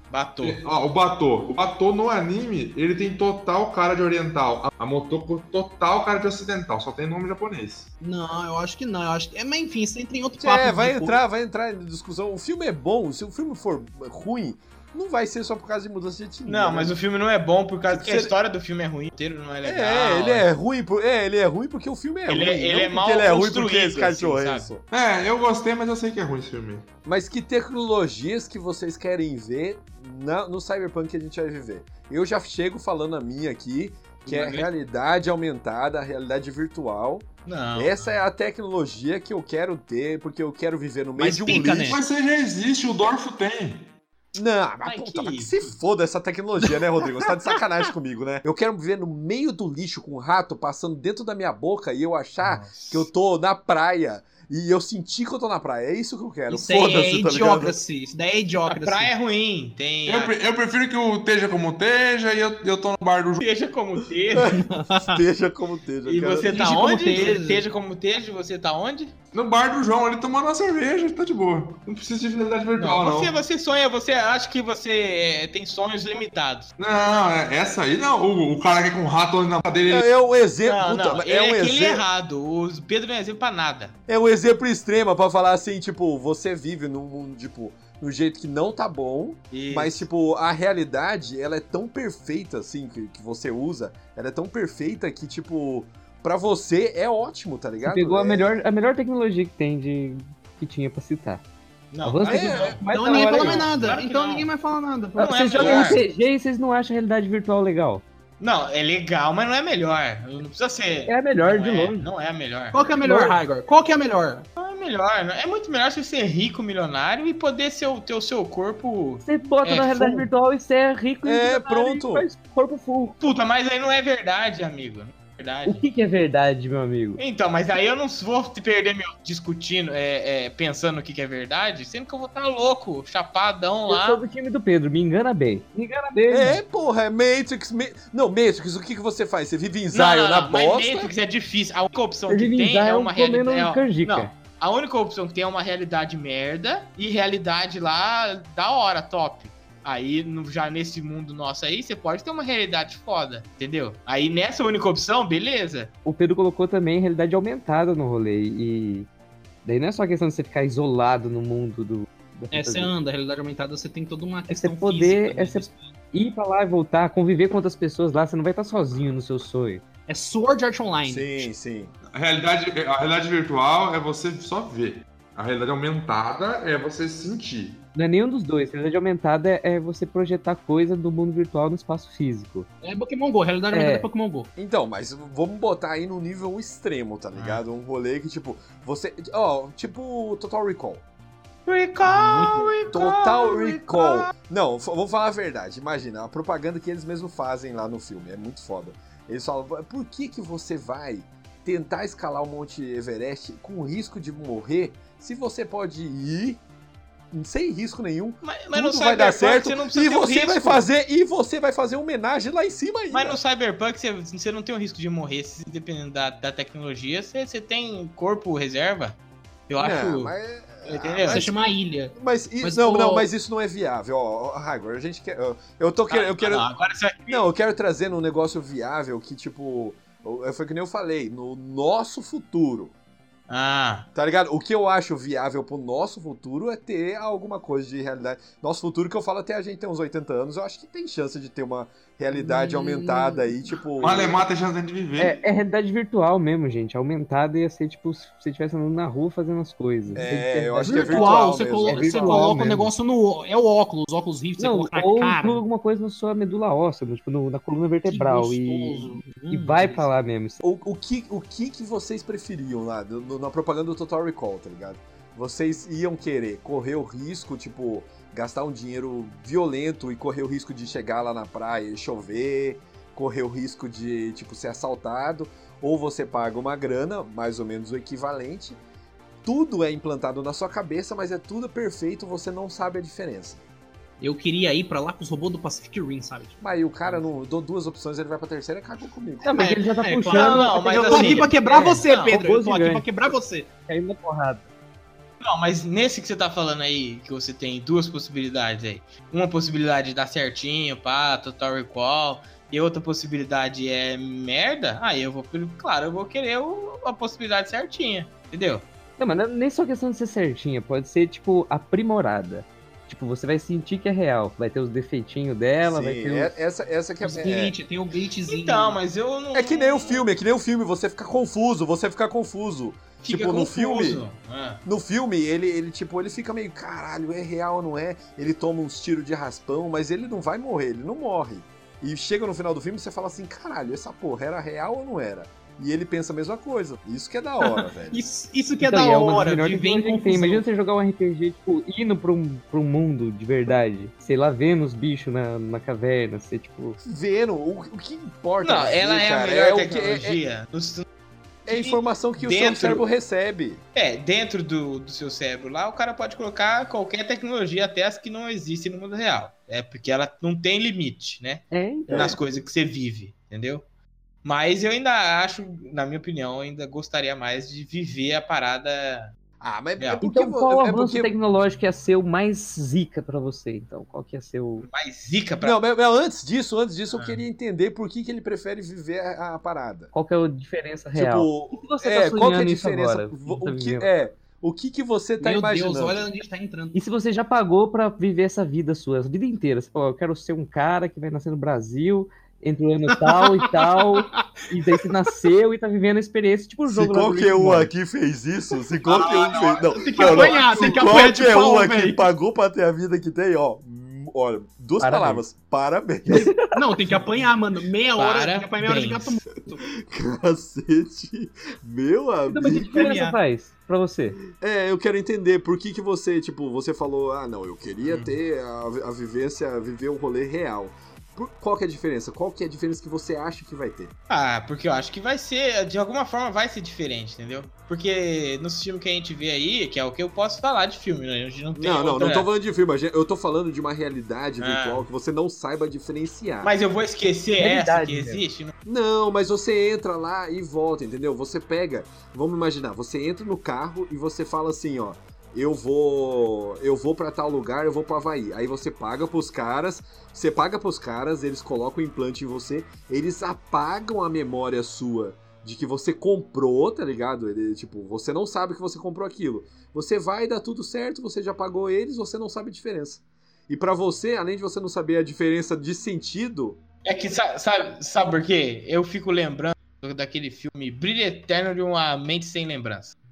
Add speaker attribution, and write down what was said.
Speaker 1: Batou.
Speaker 2: É, Ó, o Batô. O Batô no anime, ele tem total cara de oriental. A- A Motoko, total cara de ocidental. Só tem nome japonês.
Speaker 3: Não, eu acho que não. Eu acho que... é, mas enfim, você entra em outro papo.
Speaker 4: É, vai
Speaker 3: de-
Speaker 4: entrar, vai entrar em discussão. O filme é bom, se o filme for ruim, não vai ser só por causa de mudança de time.
Speaker 1: Não, mas o filme não é bom por causa que a história do filme é ruim, inteiro não é legal.
Speaker 4: É, ele é ruim, por, é, ele é ruim porque o filme é
Speaker 1: Ele
Speaker 4: ruim.
Speaker 1: é- ele
Speaker 4: não
Speaker 1: é
Speaker 4: porque
Speaker 1: mal
Speaker 4: ele é ruim porque
Speaker 1: construído,
Speaker 4: esse cachorro
Speaker 1: assim, sabe?
Speaker 4: é isso.
Speaker 2: É, eu gostei, mas eu sei que é ruim esse filme.
Speaker 4: Mas que tecnologias que vocês querem ver na- no Cyberpunk que a gente vai viver? Eu já chego falando a minha aqui, que é a realidade aumentada, a realidade virtual.
Speaker 1: Não.
Speaker 4: Essa é a tecnologia que eu quero ter, porque eu quero viver no meio
Speaker 3: Mas
Speaker 4: de um
Speaker 3: pica,
Speaker 4: lixo.
Speaker 3: né?
Speaker 2: Mas você já existe, o Dorfo tem.
Speaker 4: Não, mas
Speaker 1: Ai,
Speaker 4: puta,
Speaker 1: que
Speaker 4: mas que se foda essa tecnologia, né, Rodrigo? Você tá de sacanagem comigo, né? Eu quero viver no meio do lixo com um rato passando dentro da minha boca e eu achar que eu tô na praia e eu sentir que eu tô na praia. É isso que eu quero.
Speaker 3: Isso aí é
Speaker 4: Foda-se, tá ligado?
Speaker 3: idiocracy. Isso daí é
Speaker 1: A
Speaker 3: idiocracy.
Speaker 1: praia é ruim, tem.
Speaker 2: Eu,
Speaker 1: a-
Speaker 2: pre- eu prefiro que o Teja como Teja e eu, eu tô no bar do jogo.
Speaker 1: Teja como Teja.
Speaker 4: Esteja como esteja.
Speaker 1: E
Speaker 4: eu quero-
Speaker 1: você tá
Speaker 3: Teja como
Speaker 1: onde?
Speaker 3: Teja.
Speaker 1: Teja como Teja, você tá onde?
Speaker 2: No bar do João, ele tomando uma cerveja, tá de boa. Não precisa de realidade virtual, não.
Speaker 1: Você, você sonha, você acha que você é, tem sonhos limitados.
Speaker 2: Não, é- essa aí não. O, o cara que é com um rato ali na cadeira, ele
Speaker 4: É um exemplo,
Speaker 1: Não,
Speaker 4: puta,
Speaker 1: não, ele
Speaker 4: é, um
Speaker 1: é aquele
Speaker 4: exemplo
Speaker 1: errado. O Pedro não é exemplo pra nada.
Speaker 4: é um exemplo extremo pra falar assim, tipo, você vive num mundo, tipo, no jeito que não tá bom,
Speaker 1: E-
Speaker 4: Mas, tipo, a realidade, ela é tão perfeita, assim, que, que você usa, ela é tão perfeita que, tipo, pra você é ótimo, tá ligado?
Speaker 5: Pegou
Speaker 4: é...
Speaker 5: a melhor, a melhor tecnologia que tem de que tinha pra citar.
Speaker 1: Não,
Speaker 5: Avança
Speaker 1: mas-
Speaker 5: de-
Speaker 1: não.
Speaker 5: mas
Speaker 3: Então
Speaker 5: tá na
Speaker 3: ninguém
Speaker 5: hora
Speaker 3: fala
Speaker 5: aí.
Speaker 3: mais nada.
Speaker 1: Claro que
Speaker 3: então
Speaker 1: não.
Speaker 3: ninguém mais fala nada.
Speaker 5: Ah,
Speaker 1: Não é
Speaker 5: Vocês jogam
Speaker 1: melhor.
Speaker 5: RPG e vocês não acham a realidade virtual legal.
Speaker 1: Não, é legal, mas não é melhor. Não precisa ser.
Speaker 5: É a melhor
Speaker 1: não
Speaker 5: de
Speaker 1: é,
Speaker 5: longe.
Speaker 1: Não é a melhor.
Speaker 3: Qual que é a melhor, Raigor? Qual que é a melhor?
Speaker 1: Não é melhor. não- É muito melhor você ser rico, milionário e poder ser o, ter o seu corpo.
Speaker 5: Você bota
Speaker 1: É,
Speaker 5: na realidade
Speaker 1: full.
Speaker 5: virtual e você é rico e
Speaker 4: É,
Speaker 5: milionário
Speaker 4: pronto.
Speaker 5: e faz corpo full.
Speaker 1: Puta, mas aí não é verdade, amigo. Não é
Speaker 5: O
Speaker 1: verdade.
Speaker 5: que, que é verdade, meu amigo?
Speaker 1: Então, mas aí eu não vou te perder meu discutindo, é, é, pensando o que, que é verdade, sendo que eu vou estar louco, chapadão
Speaker 5: Eu
Speaker 1: lá.
Speaker 5: sou do time do Pedro, me engana bem. Me engana bem.
Speaker 4: É, porra, é Matrix. Ma- Não, Matrix, o que, que você faz? Você vive em Zion na
Speaker 1: mas
Speaker 4: bosta?
Speaker 1: Matrix é difícil. A única opção
Speaker 5: Você
Speaker 1: que
Speaker 5: vive em
Speaker 1: tem é
Speaker 5: Zion
Speaker 1: uma
Speaker 5: um comendo
Speaker 1: realidade.
Speaker 5: canjica.
Speaker 1: Não, a única opção que tem é uma realidade merda e realidade lá da hora, top. Aí, no- já nesse mundo nosso aí, você pode ter uma realidade foda, entendeu? Aí nessa única opção, beleza.
Speaker 5: O Pedro colocou também realidade aumentada no rolê. E daí não é só questão de você ficar isolado no mundo do. da
Speaker 3: É, você
Speaker 5: fantasia.
Speaker 3: anda, a realidade aumentada você tem toda uma
Speaker 5: É você
Speaker 3: questão
Speaker 5: poder.
Speaker 3: física,
Speaker 5: É
Speaker 3: né?
Speaker 5: você ir pra lá e voltar, conviver com outras pessoas lá, você não vai estar sozinho no seu sonho.
Speaker 3: É Sword Art Online.
Speaker 4: Sim, sim.
Speaker 2: A realidade, a realidade virtual é você só ver. A realidade aumentada é você sentir.
Speaker 5: Não é nenhum dos dois. Realidade aumentada é- é você projetar coisa do mundo virtual no espaço físico.
Speaker 3: É Pokémon Go, a realidade aumentada é
Speaker 5: É.
Speaker 3: Pokémon Go.
Speaker 4: Então, mas vamos botar aí num nível extremo, tá ligado? Um rolê que, tipo, você. Ó, tipo Total Recall. Uhum.
Speaker 1: Recall,
Speaker 4: Total Recall. Não, f- vamos falar a verdade. Imagina, a propaganda que eles mesmos fazem lá no filme. É muito foda. Eles falam, por que, que você vai tentar escalar o Monte Everest com risco de morrer se você pode ir sem risco nenhum?
Speaker 1: Mas, mas no
Speaker 4: Tudo vai dar
Speaker 1: Cyberpunk
Speaker 4: certo
Speaker 1: você não precisa
Speaker 4: e
Speaker 1: ter o
Speaker 4: você vai
Speaker 1: risco.
Speaker 4: fazer e você vai fazer homenagem lá em cima ainda.
Speaker 1: Mas no Cyberpunk você, você não tem o risco de morrer, se dependendo da, da tecnologia, você, você tem corpo reserva. Eu acho.
Speaker 4: Não, É, mas,
Speaker 1: Entendeu?
Speaker 3: Você chama a é ilha.
Speaker 4: mas i-
Speaker 3: Mas,
Speaker 4: não,
Speaker 3: ô-
Speaker 4: não, mas isso não é viável. Ó, ó, Raigor, a gente quer. ó, Eu tô
Speaker 1: Ah,
Speaker 4: querendo. eu quero,
Speaker 1: Não, agora você
Speaker 4: Não, eu quero trazer um negócio viável que, tipo, eu- foi que nem eu falei, no nosso futuro.
Speaker 1: Ah,
Speaker 4: Tá ligado? O que eu acho viável pro nosso futuro é ter alguma coisa de realidade. Nosso futuro que eu falo até a gente tem uns 80 anos, eu acho que tem chance de ter uma realidade
Speaker 3: Hum.
Speaker 4: aumentada aí, tipo.
Speaker 2: Malemar tem chance de viver.
Speaker 5: É, é realidade virtual mesmo, gente. Aumentada ia ser tipo se você estivesse andando na rua fazendo as coisas.
Speaker 4: É, eu acho que é virtual.
Speaker 3: virtual, você,
Speaker 4: mesmo.
Speaker 3: colo-
Speaker 5: É
Speaker 3: você
Speaker 5: virtual
Speaker 3: coloca o
Speaker 5: mesmo.
Speaker 3: negócio no. É o óculos, os óculos Rift,
Speaker 5: Não,
Speaker 3: você coloca
Speaker 5: ou
Speaker 3: na cara.
Speaker 5: inclui alguma coisa na sua medula óssea, no- tipo, no- na coluna
Speaker 3: Que
Speaker 5: vertebral e,
Speaker 3: gostoso.
Speaker 5: e
Speaker 3: Hum,
Speaker 5: vai
Speaker 3: delícia.
Speaker 5: pra lá mesmo.
Speaker 4: O, o que, o que que vocês preferiam lá no- no- na propaganda do Total Recall, tá ligado? Vocês iam querer correr o risco, tipo, gastar um dinheiro violento e correr o risco de chegar lá na praia e chover, correr o risco de, tipo, ser assaltado, ou você paga uma grana, mais ou menos o equivalente. Tudo é implantado na sua cabeça, mas é tudo perfeito, você não sabe a diferença.
Speaker 3: Eu queria ir pra lá com os robôs do Pacific Rim, sabe?
Speaker 4: Mas aí o cara, não, eu dou duas opções, ele vai pra terceira e cagou comigo.
Speaker 5: Não, mas
Speaker 3: É,
Speaker 5: ele já tá
Speaker 3: é,
Speaker 5: puxando,
Speaker 3: claro,
Speaker 1: não,
Speaker 5: tá
Speaker 1: mas
Speaker 3: eu
Speaker 5: puxando-
Speaker 3: tô
Speaker 1: assim,
Speaker 3: aqui pra quebrar
Speaker 1: é,
Speaker 3: você,
Speaker 5: não,
Speaker 3: Pedro. Eu tô
Speaker 5: robôs
Speaker 3: aqui pra
Speaker 5: gigantes.
Speaker 3: quebrar você.
Speaker 5: caindo na porrada.
Speaker 1: não, mas nesse que você tá falando aí, que você tem duas possibilidades aí. Uma possibilidade de dar certinho, pá, total recall, e outra possibilidade é merda, aí eu vou, pelo- claro, eu vou querer o- a possibilidade certinha, entendeu?
Speaker 5: Não, mas não é nem só questão de ser certinha, pode ser, tipo, aprimorada. Tipo, você vai sentir que é real. Vai ter os defeitinhos dela,
Speaker 4: Sim,
Speaker 5: vai ter.
Speaker 4: é-
Speaker 5: os-
Speaker 4: essa, essa que é,
Speaker 3: Os
Speaker 4: é,
Speaker 3: glitch, tem um o glitchzinho.
Speaker 1: Então, mas eu não.
Speaker 4: é que nem o filme, é que nem o filme, você fica confuso, você fica confuso. tipo, no filme-
Speaker 1: É.
Speaker 4: No filme, ele, ele, tipo, ele fica meio, caralho, é real ou não é? Ele toma uns tiros de raspão, mas ele não vai morrer, ele não morre. E chega no final do filme e você fala assim, caralho, essa porra era real ou não era? E ele pensa a mesma coisa. Isso que é da hora, velho.
Speaker 3: Isso, isso que é
Speaker 5: Então, e
Speaker 3: da
Speaker 5: uma das
Speaker 3: hora,
Speaker 5: melhores
Speaker 3: viver em
Speaker 5: tecnologias que tem.
Speaker 3: confusão.
Speaker 5: Imagina você jogar um RPG, tipo, indo pra um, pra um mundo de verdade. Sei lá, vendo os bicho na, na caverna. Você, tipo.
Speaker 4: Vendo, o, o que importa.
Speaker 1: Não,
Speaker 4: no fim,
Speaker 1: ela é a
Speaker 4: cara,
Speaker 1: melhor
Speaker 4: o que-
Speaker 1: tecnologia. No-
Speaker 4: É, é a informação que o seu
Speaker 1: Dentro.
Speaker 4: cérebro recebe.
Speaker 1: É, dentro do, do seu cérebro lá, o cara pode colocar qualquer tecnologia, até as que não existem no mundo real. É porque ela não tem limite, né?
Speaker 5: É, então.
Speaker 1: Nas coisas que você vive, entendeu? Mas eu ainda acho, na minha opinião, eu ainda gostaria mais de viver a parada.
Speaker 4: Ah, mas é,
Speaker 1: É.
Speaker 4: porque...
Speaker 5: Então, qual
Speaker 4: é
Speaker 5: avanço
Speaker 4: porque-
Speaker 5: tecnológico ia ser o mais zica pra você, então? Qual que ia ser o.
Speaker 1: mais zica pra.
Speaker 4: Não, mas, mas antes disso, antes disso, eu queria entender por que, que ele prefere viver a, a parada.
Speaker 5: Qual que é a diferença real?
Speaker 4: Tipo,
Speaker 5: O que você
Speaker 4: é,
Speaker 5: tá
Speaker 4: qual que é a
Speaker 5: sonhando isso
Speaker 4: diferença?
Speaker 5: agora?
Speaker 4: Vo-
Speaker 5: Você tá
Speaker 4: O que,
Speaker 5: vivendo?
Speaker 4: é, o que que você tá
Speaker 3: Meu
Speaker 4: imaginando?
Speaker 3: Deus, olha onde a gente tá entrando.
Speaker 5: E se você já pagou pra viver essa vida sua, essa vida inteira? Você falou, eu quero ser um cara que vai nascer no Brasil, entre o ano tal e tal, e daí você nasceu e tá vivendo a experiência, tipo o
Speaker 4: Se
Speaker 5: jogo lá do
Speaker 4: qualquer
Speaker 5: Rick
Speaker 4: um
Speaker 5: Morty.
Speaker 4: aqui fez isso, se qualquer um fez. Não,
Speaker 3: Tem que
Speaker 4: não, não.
Speaker 3: apanhar, tem
Speaker 4: Se
Speaker 3: que apanhar de
Speaker 4: qualquer um
Speaker 3: pau,
Speaker 4: aqui
Speaker 3: velho.
Speaker 4: pagou pra ter a vida que tem, ó. hum, Olha, duas
Speaker 5: Parabéns.
Speaker 4: palavras. Parabéns,
Speaker 3: Não, tem que apanhar, mano. Meia hora, tem que apanhar meia hora de gato
Speaker 1: Parabéns.
Speaker 4: cacete. Meu
Speaker 5: Então, mas que
Speaker 1: é
Speaker 4: amigo.
Speaker 5: diferença faz pra você?
Speaker 4: É, eu quero entender por que que você, tipo, você falou, ah, não, eu queria
Speaker 3: Hum.
Speaker 4: ter a, a vivência, viver um rolê real. Por- qual que é a diferença? Qual que é a diferença que você acha que vai ter?
Speaker 1: Ah, porque eu acho que vai ser, de alguma forma vai ser diferente, entendeu? Porque nos filmes que a gente vê aí, que é o que eu posso falar de filme, né? A gente não tem
Speaker 4: Não, não,
Speaker 1: outra-
Speaker 4: não tô falando de filme, a gente- eu tô falando de uma realidade
Speaker 1: Ah.
Speaker 4: virtual que você não saiba diferenciar.
Speaker 1: Mas eu vou esquecer essa
Speaker 5: Realidade,
Speaker 1: que
Speaker 5: né?
Speaker 1: existe? Não
Speaker 4: Não, mas você entra lá e volta, entendeu? Você pega, vamos imaginar, você entra no carro e você fala assim, ó, eu vou, eu vou para tal lugar, eu vou para Havaí. Aí você paga pros caras, você paga pros caras, eles colocam o implante em você, eles apagam a memória sua de que você comprou, tá ligado? Ele, tipo, você não sabe que você comprou aquilo. Você vai dar tudo certo, você já pagou eles, você não sabe a diferença. E pra você, além de você não saber a diferença de sentido,
Speaker 1: É que sa- sabe, sabe por quê? Eu fico lembrando daquele filme Brilho Eterno de uma Mente Sem Lembrança.